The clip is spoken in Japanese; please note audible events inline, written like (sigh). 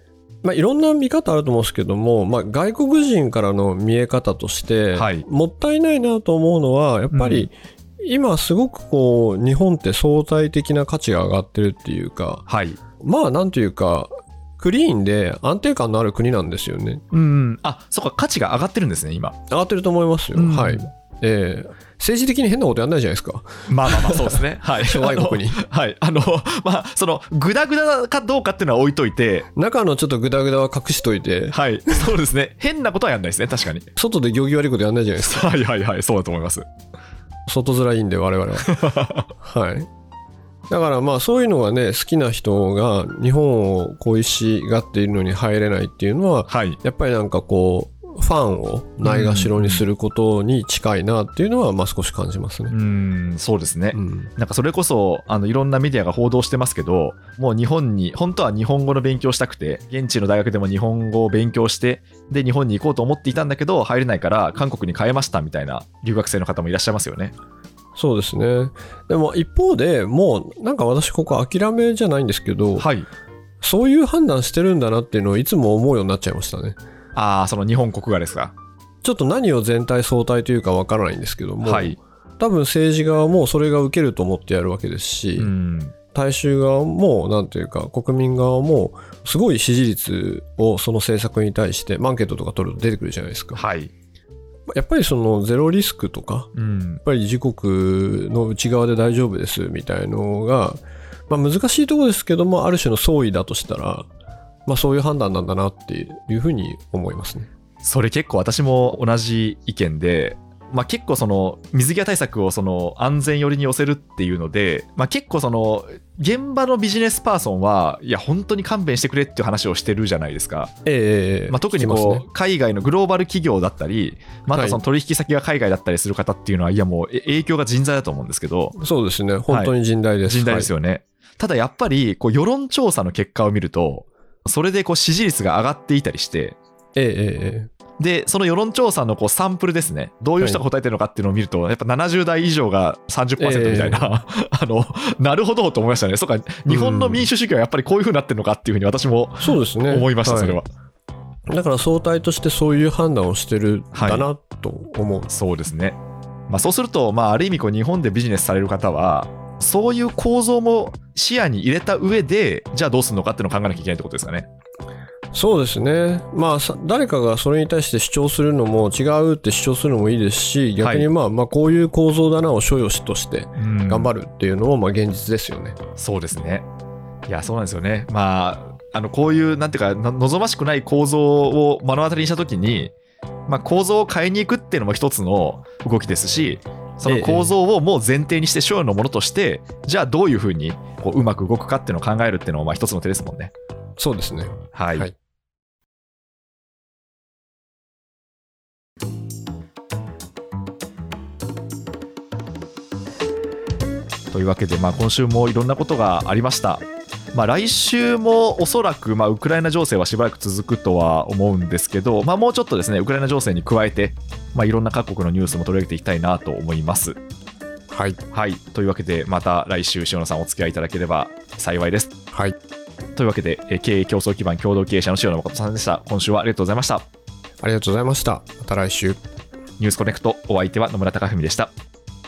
まあ、いろんな見方あると思うんですけども、まあ、外国人からの見え方として、はいもったいないなと思うのはやっぱり、今すごくこう日本って相対的な価値が上がってるっていうかはい。まあなんというかクリーンで安定感のある国なんですよねうん。あ、そっか、価値が上がってるんですね、今。上がってると思いますよ、うんはいええ政治的に変なことやんないじゃないで (laughs) すかまあまあまあ、そうですね。 (laughs) はい。諸外国にあのはい。あの、まあ、その、グダグダかどうかっていうのは置いといて、中のちょっとグダグダは隠しといてはい、そうですね。変なことはやんないですね、確かに。外で行儀悪いことやんないじゃないですかはいはいはい、そうだと思います。外面いいんで我々ははいだからまあそういうのがね好きな人が日本を恋しがっているのに入れないっていうのははい。やっぱりなんかこうファンをないがしろにすることに近いなっていうのはまあ少し感じますうね、ーん、そうですね。うん、なんかそれこそあのいろんなメディアが報道してますけどもう日本に本当は日本語の勉強したくて現地の大学でも日本語を勉強してで日本に行こうと思っていたんだけど入れないから韓国に変えましたみたいな留学生の方もいらっしゃいますよねそうですねでも一方でもうなんか私ここ諦めじゃないんですけど、はいそういう判断してるんだなっていうのをいつも思うようになっちゃいましたねああその日本国がですかちょっと何を全体総体というかわからないんですけども、はい多分政治側もそれが受けると思ってやるわけですし、うん大衆側もなんていうか国民側もすごい支持率をその政策に対してまあアンケートとか取ると出てくるじゃないですかはいやっぱりそのゼロリスクとかうやんっぱり自国の内側で大丈夫ですみたいのが、まあ、難しいところですけどもある種の総意だとしたら、まあ、そういう判断なんだなっていうふうに思いますね。それ結構私も同じ意見で、まあ、結構その水際対策をその安全寄りに寄せるっていうので、まあ、結構その現場のビジネスパーソンはいや本当に勘弁してくれっていう話をしてるじゃないですか、ええまあ、特に聞きこますねう海外のグローバル企業だったりまたその取引先が海外だったりする方っていうのはいやもうえ影響が人材だと思うんですけどそうですね本当に甚大です。甚大ですよ、よね、ただやっぱりこう世論調査の結果を見るとそれでこう支持率が上がっていたりしてええええええで、その世論調査のこうサンプルですね、どういう人が答えてるのかっていうのを見ると、やっぱ70代以上が30%みたいな、 (laughs) あのなるほどと思いましたね、そうか、日本の民主主義はやっぱりこういうふうになってるのかっていうふうに私もそうですね思いました、それは。いだから総体としてそういう判断をしてるんだなと思う、そうですね。まあ、そうすると、まあ、ある意味こう日本でビジネスされる方は、そういう構造も視野に入れた上で、じゃあどうするのかっていうのを考えなきゃいけないってことですかね。そうですねまあさ誰かがそれに対して主張するのも違うって主張するのもいいですし逆にまあ、まあこういう構造だなを所有しとして頑張る。るっていうのもまあ現実ですよね、そうですね。いや、そうなんですよね。まあ、あのこういう、なんていうか、の望ましくない構造を目の当たりにしたときに、まあ、構造を変えに行くっていうのも一つの動きですし、その構造をもう前提にして、所有のものとして、じゃあどういうふうにこううまく動くかっていうのを考えるっていうのもまあ一つの手ですもんね。そうですねはい。はいというわけで、まあ、今週もいろんなことがありました。まあ、来週もおそらく、まあ、ウクライナ情勢はしばらく続くとは思うんですけど、まあ、もうちょっとですねウクライナ情勢に加えて、まあ、いろんな各国のニュースも取り上げていきたいなと思います。はいはい、というわけでまた来週塩野さんお付き合いいただければ幸いです。はいというわけで、えー経営競争基盤共同経営者の塩野誠さんでした。今週はありがとうございました。ありがとうございましたまた来週ニュースコネクト、お相手は野村貴文でした。